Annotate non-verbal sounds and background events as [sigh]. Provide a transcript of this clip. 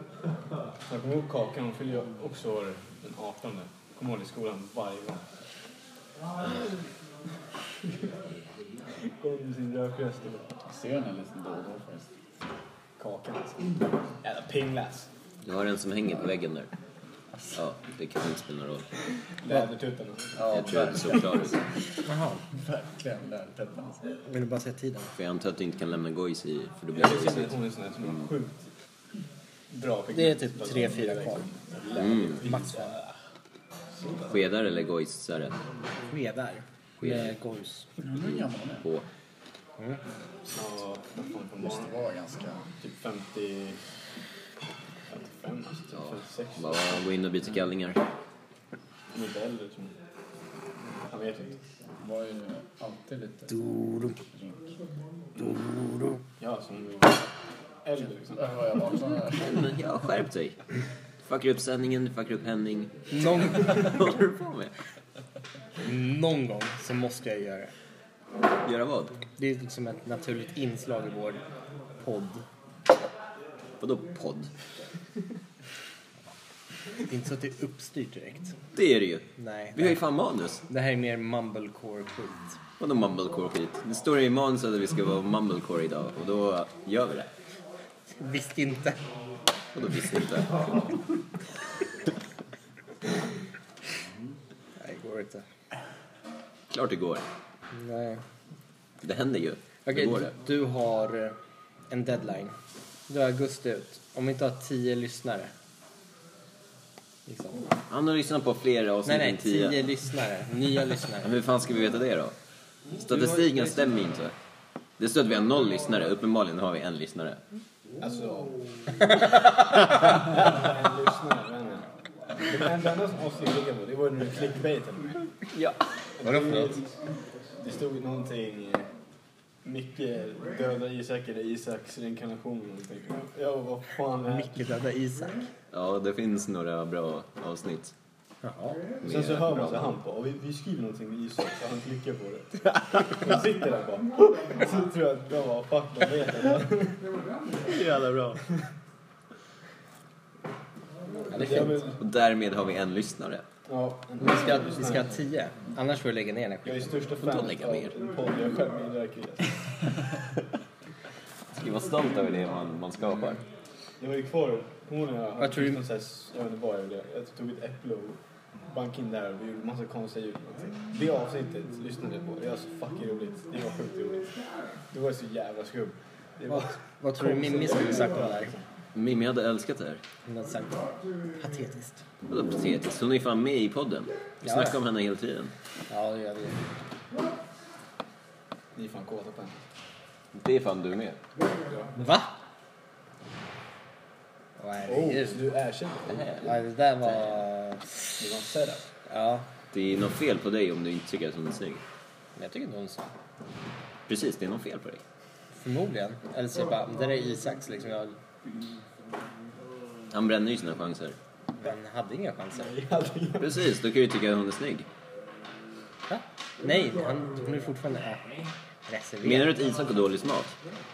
Jag kommer ihåg Kakan, hon fyllde ju också år den 18. Kommer ihåg det i skolan varje gång. Kom med sin typ. rökröst och bara, Jag ser den lite då och då faktiskt. Kakan alltså. Jävla pinglas. Du har en som hänger på väggen där. Ja, det kan inte spela någon roll. Lädertuttarna. Ja, Jag tror att det såg klar ut. Jaha. verkligen lädertuttarna. Vill du bara se tiden? För jag antar att du inte kan lämna gojs i, för då blir det gojsigt. Sjukt bra pigment. Det är typ tre, fyra kvar. Mm. Max fem. Skedar eller gojsare? Skedar. Med gojs. Ja, men hur gammal han är. På. Ja, vad fan kan det Måste vara? vara ganska... Typ 50... 55, alltså. Typ 56. Bara gå in och byta kallingar. Han är inte äldre, tror jag. Han vet inte. Var ju alltid lite... Ja, som äldre liksom. Där var jag vaknade här. Men jag har skärpt dig. Du fuckar upp sändningen, du fuckar upp Henning. Någon, Vad håller du på med? någon gång så måste jag göra det. Göra vad? Det är liksom ett naturligt inslag i vår podd. Vadå podd? Det är inte så att det är uppstyrt direkt. Det är det ju. Nej. Vi har ju fan manus. Det här är mer mumblecore-skit. Vadå mumblecore och skit? Det står i manuset att vi ska vara mumblecore idag och då gör vi det. Visst inte. Och då visste inte. Nej, det går inte. Klart det går. Nej. Det händer ju. Okej, det går du, det. du har eh, en deadline. Du har augusti ut. Om vi inte har tio lyssnare. Liksom. Han har lyssnat på flera Nej, avsnitt nej, än tio. tio lyssnare. Nya Men lyssnare. hur fan ska vi veta det då? Statistiken stämmer ju inte. Det står att vi har noll lyssnare. Uppenbarligen har vi en lyssnare. Alltså... Lyssna, vännen. Det enda som oss ligger på, det var den där clickbaiten. Ja. Vadå för något? Det stod någonting... eh, Micke döda Isak eller Isaks reinkarnation eller någonting. Jag bara, vad fan är det här? Micke döda Isak. Ja, det finns några bra avsnitt. Jaha. Sen så Med hör man bra så han bara, vi, vi skriver någonting med Isak så han klickar på [laughs] det. Och sitter där bara. Så tror jag att de bara, fuck man vet det. Jävla bra. Ja, det är fint. Och därmed har vi en lyssnare. Ja, Vi ska, vi ska ha tio. Annars får du lägga ner den här Jag är skiten. största då fan av lägga ner? en podd jag själv medverkar i. Ska vi vara stolta över det man, man skapar? Jag var ju kvar, kommer när jag Vad tror du- någon liksom så här, jag vet inte vad jag gjorde. Jag tog ett äpple och bankade in där och vi gjorde massa konstiga ljud. Det avsnittet lyssnade jag på. Det var så fucking roligt. Det var sjukt roligt. Det var så jävla skumt. Det var... Vad, vad tror du Mimmi skulle sagt om det här? Mimmi hade älskat det här. Hon hade sagt patetiskt. Vadå patetiskt? Hon är ju fan med i podden. Vi Ja. snackar om henne hela tiden. Ja, det gör vi. Ni är fan kåta på henne. Det är fan du med. Va? Åh, Oh, herregud. så du erkänner det? Nej, det där var... Det var en setup. Ja, Det är något fel på dig om du inte tycker att hon är snygg. men jag tycker inte hon sa. Precis, det är något fel på dig. Förmodligen. Eller så är det bara, det där är Isaks liksom. Jag, Han bränner ju sina chanser. han hade inga chanser. Precis, då kan du tycka att hon är snygg. Va? Nej, han, hon är fortfarande äh, reserverad. Menar du att Isak har dålig smak?